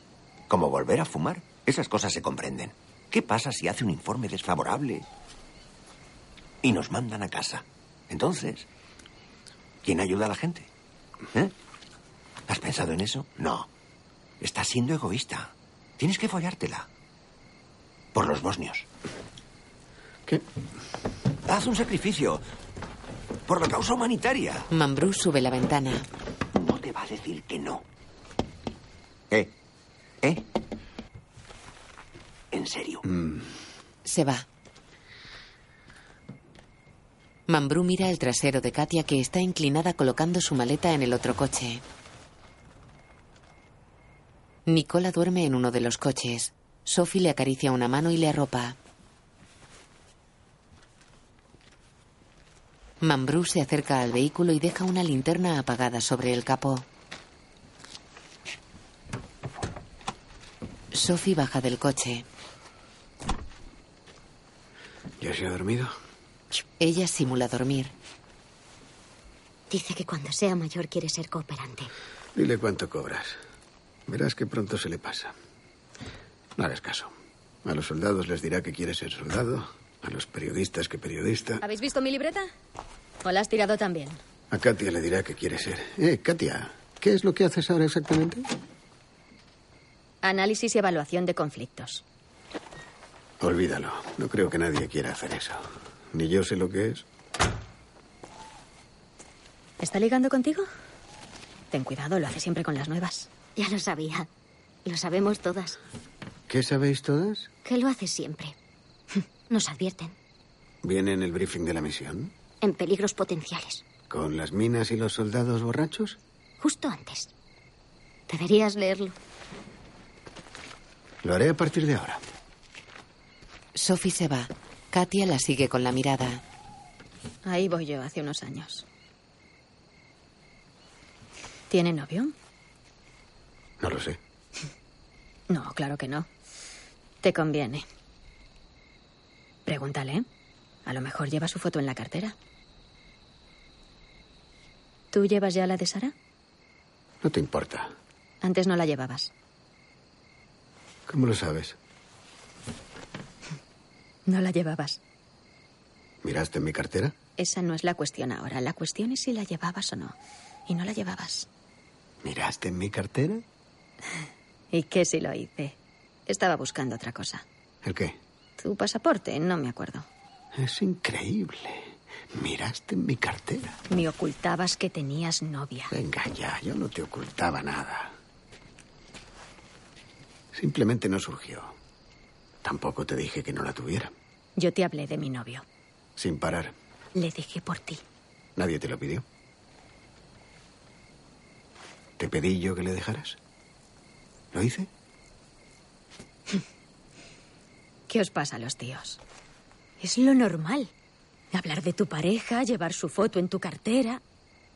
Como volver a fumar. Esas cosas se comprenden. ¿Qué pasa si hace un informe desfavorable? Y nos mandan a casa. Entonces, ¿Quién ayuda a la gente? ¿Eh? ¿Has pensado en eso? No. Estás siendo egoísta. Tienes que follártela. Por los bosnios. ¿Qué? Haz un sacrificio. Por la causa humanitaria. Mambrú sube la ventana. No te va a decir que no. ¿Eh? ¿Eh? ¿En serio? Mm. Se va. Mambrú mira el trasero de Katia que está inclinada colocando su maleta en el otro coche. Nicola duerme en uno de los coches. Sophie le acaricia una mano y le arropa. Mambrú se acerca al vehículo y deja una linterna apagada sobre el capó. Sophie baja del coche. ¿Ya se ha dormido? Ella simula dormir. Dice que cuando sea mayor quiere ser cooperante. Dile cuánto cobras. Verás que pronto se le pasa. No hagas caso. A los soldados les dirá que quiere ser soldado. A los periodistas que periodista. ¿Habéis visto mi libreta? ¿O la has tirado también? A Katia le dirá que quiere ser. Eh, Katia, ¿qué es lo que haces ahora exactamente? Análisis y evaluación de conflictos. Olvídalo. No creo que nadie quiera hacer eso. Ni yo sé lo que es. ¿Está ligando contigo? Ten cuidado, lo hace siempre con las nuevas. Ya lo sabía. Lo sabemos todas. ¿Qué sabéis todas? Que lo hace siempre. Nos advierten. ¿Viene en el briefing de la misión? En peligros potenciales. ¿Con las minas y los soldados borrachos? Justo antes. Deberías leerlo. Lo haré a partir de ahora. Sophie se va. Katia la sigue con la mirada. Ahí voy yo hace unos años. ¿Tiene novio? No lo sé. No, claro que no. Te conviene. Pregúntale. A lo mejor lleva su foto en la cartera. ¿Tú llevas ya la de Sara? No te importa. Antes no la llevabas. ¿Cómo lo sabes? No la llevabas. ¿Miraste en mi cartera? Esa no es la cuestión ahora. La cuestión es si la llevabas o no. Y no la llevabas. ¿Miraste en mi cartera? ¿Y qué si lo hice? Estaba buscando otra cosa. ¿El qué? Tu pasaporte, no me acuerdo. Es increíble. Miraste en mi cartera. Me ocultabas que tenías novia. Venga ya, yo no te ocultaba nada. Simplemente no surgió. Tampoco te dije que no la tuviera. Yo te hablé de mi novio. Sin parar. Le dije por ti. Nadie te lo pidió. ¿Te pedí yo que le dejaras? ¿Lo hice? ¿Qué os pasa a los tíos? Es lo normal. Hablar de tu pareja, llevar su foto en tu cartera.